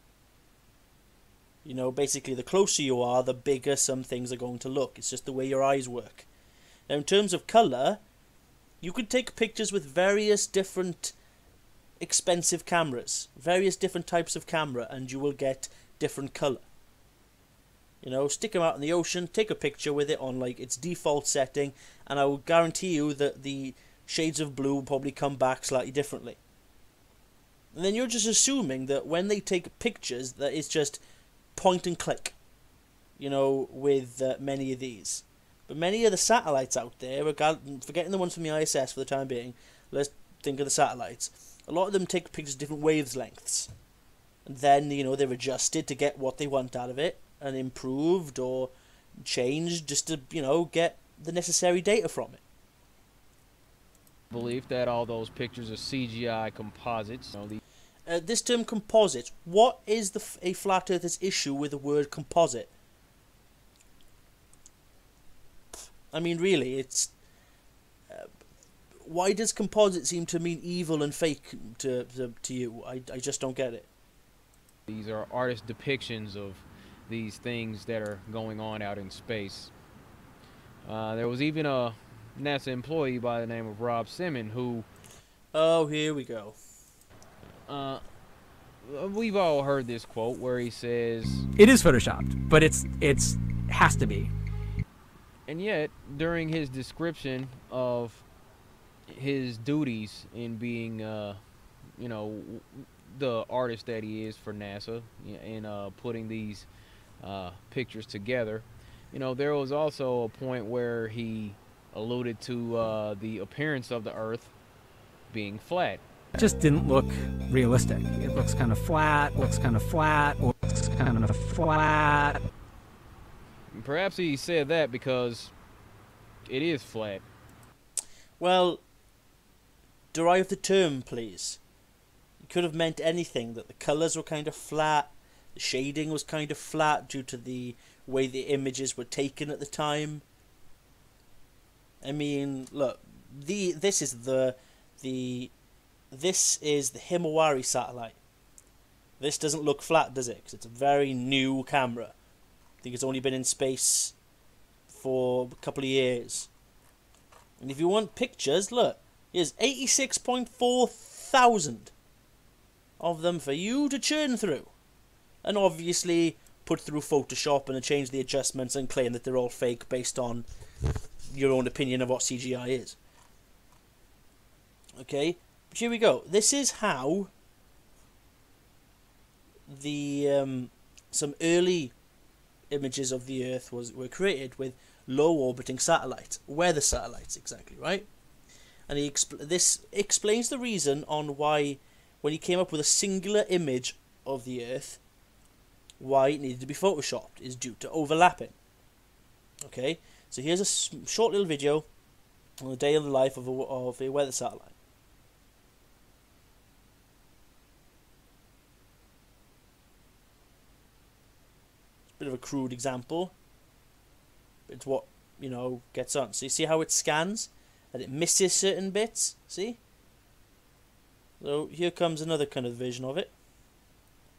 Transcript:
You know, basically, the closer you are, the bigger some things are going to look. It's just the way your eyes work. Now, in terms of colour, you could take pictures with various different expensive cameras, various different types of camera, and you will get different colour. You know, stick them out in the ocean, take a picture with it on like its default setting, and I will guarantee you that the shades of blue will probably come back slightly differently. And then you're just assuming that when they take pictures, that it's just point and click. You know, with uh, many of these. But many of the satellites out there, forgetting the ones from the ISS for the time being, let's think of the satellites. A lot of them take pictures different wavelengths. And then, you know, they're adjusted to get what they want out of it, and improved or changed just to, you know, get the necessary data from it. Belief that all those pictures are CGI composites. You know, the uh, this term composite, what is the a flat earther's issue with the word composite? I mean, really, it's. Uh, why does composite seem to mean evil and fake to, to, to you? I, I just don't get it. These are artist depictions of these things that are going on out in space. Uh, there was even a NASA employee by the name of Rob Simmon who. Oh, here we go. Uh, we've all heard this quote where he says, "It is photoshopped, but it's it's has to be." And yet, during his description of his duties in being, uh, you know, the artist that he is for NASA in uh, putting these uh, pictures together, you know, there was also a point where he alluded to uh, the appearance of the Earth being flat. It just didn't look realistic. It looks kind of flat, looks kind of flat, looks kind of flat. Perhaps he said that because it is flat. Well, derive the term, please. It could have meant anything, that the colours were kind of flat, the shading was kind of flat due to the way the images were taken at the time. I mean, look, the this is the the this is the Himawari satellite. This doesn't look flat, does it? Because it's a very new camera. I think it's only been in space for a couple of years. And if you want pictures, look, here's 86.4 thousand of them for you to churn through. And obviously put through Photoshop and change the adjustments and claim that they're all fake based on your own opinion of what CGI is. Okay, but here we go. This is how the um, some early images of the Earth was were created with low orbiting satellites, weather satellites exactly, right? And he expl- this explains the reason on why when he came up with a singular image of the Earth, why it needed to be photoshopped is due to overlapping. Okay, so here's a short little video on the day of the life of a, of a weather satellite. bit of a crude example. But it's what, you know, gets on. So you see how it scans? And it misses certain bits? See? So here comes another kind of version of it.